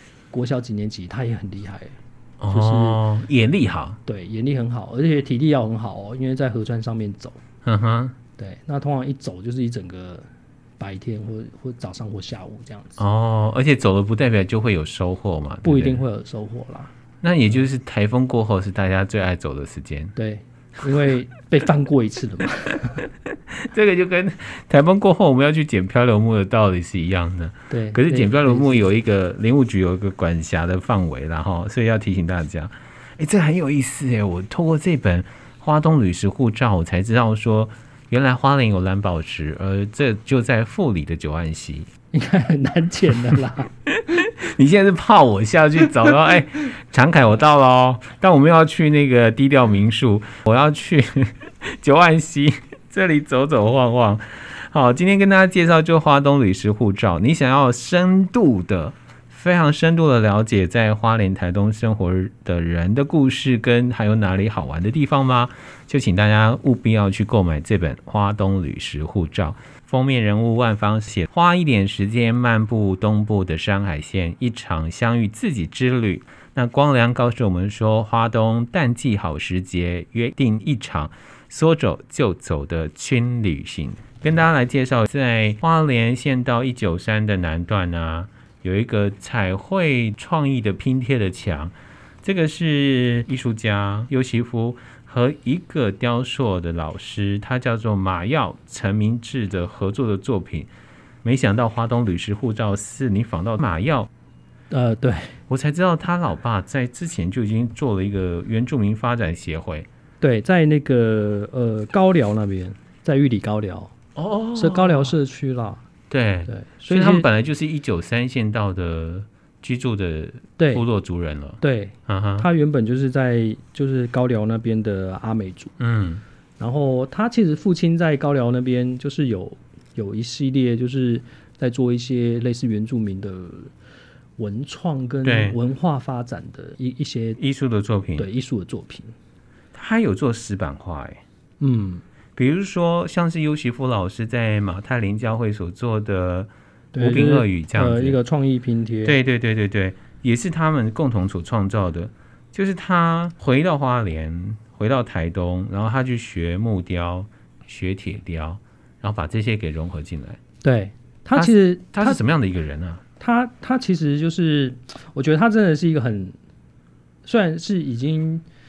国小几年级，她也很厉害，哦，眼力好。对，眼力很好，而且体力要很好哦，因为在河川上面走，嗯哼，对，那通常一走就是一整个白天或或早上或下午这样子，哦，而且走了不代表就会有收获嘛，不一对定对。会有收获啦，那也就是台风过后是大家最爱走的时间， 对，因为被翻过一次了嘛，这个就跟台风过后我们要去捡漂流木的道理是一样的。对。可是对捡漂流木有一个林务局有一个管辖的范围啦，哈，所以要提醒大家，哎、这很有意思哎，我透过这本《花东旅食护照》，我才知道说。原来花莲有蓝宝石，而这就在富里的九岸溪。应该很难捡的 啦，你现在是怕我下去找到？哎，常凯，我到了哦，但我们要去那个低调民宿，我要去 九岸溪这里走走晃晃。好，今天跟大家介绍就花东旅食护照，你想要深度的、非常深度的了解在花莲、台东生活的人的故事，跟还有哪里好玩的地方吗？就请大家务必要去购买这本《花东旅食护照》。封面人物万芳写：花一点时间漫步东部的山海线，一场相遇自己之旅。那光良告诉我们说，花东淡季好时节，约定一场说走就走的轻旅行。跟大家来介绍，在花莲县道一九三的南段呢、有一个彩绘创意的拼贴的墙，这个是艺术家尤西夫和一个雕塑的老师，他叫做马耀陈明志的合作的作品。没想到华东旅食护照四，你访到马耀，呃，对，我才知道他老爸在之前就已经做了一个原住民发展协会。对，在那个呃高寮那边，在玉里高寮哦是高寮社区啦，对，对，所所以以他们是本来就是一九三县道的居住的对部落族人了。对，嗯哼，他原本就是在就是高寮那边的阿美族，嗯，然后他其实父亲在高寮那边就是有有一系列就是在做一些类似原住民的文创跟对文化发展的一一些艺术的作品，对艺术的作品。他还有做石板画哎。嗯，比如说，像是优媳夫老师在马太林教会所做的对无就是冰鳄语这样呃子，一个创意拼贴。，对对对对对，也是他们共同所创造的。就是他回到花莲，回到台东，然后他去学木雕、学铁雕，然后把这些给融合进来。对他他其实他是什么样的一个人啊？他他其实就是，我觉得他真的是一个很，虽然是已经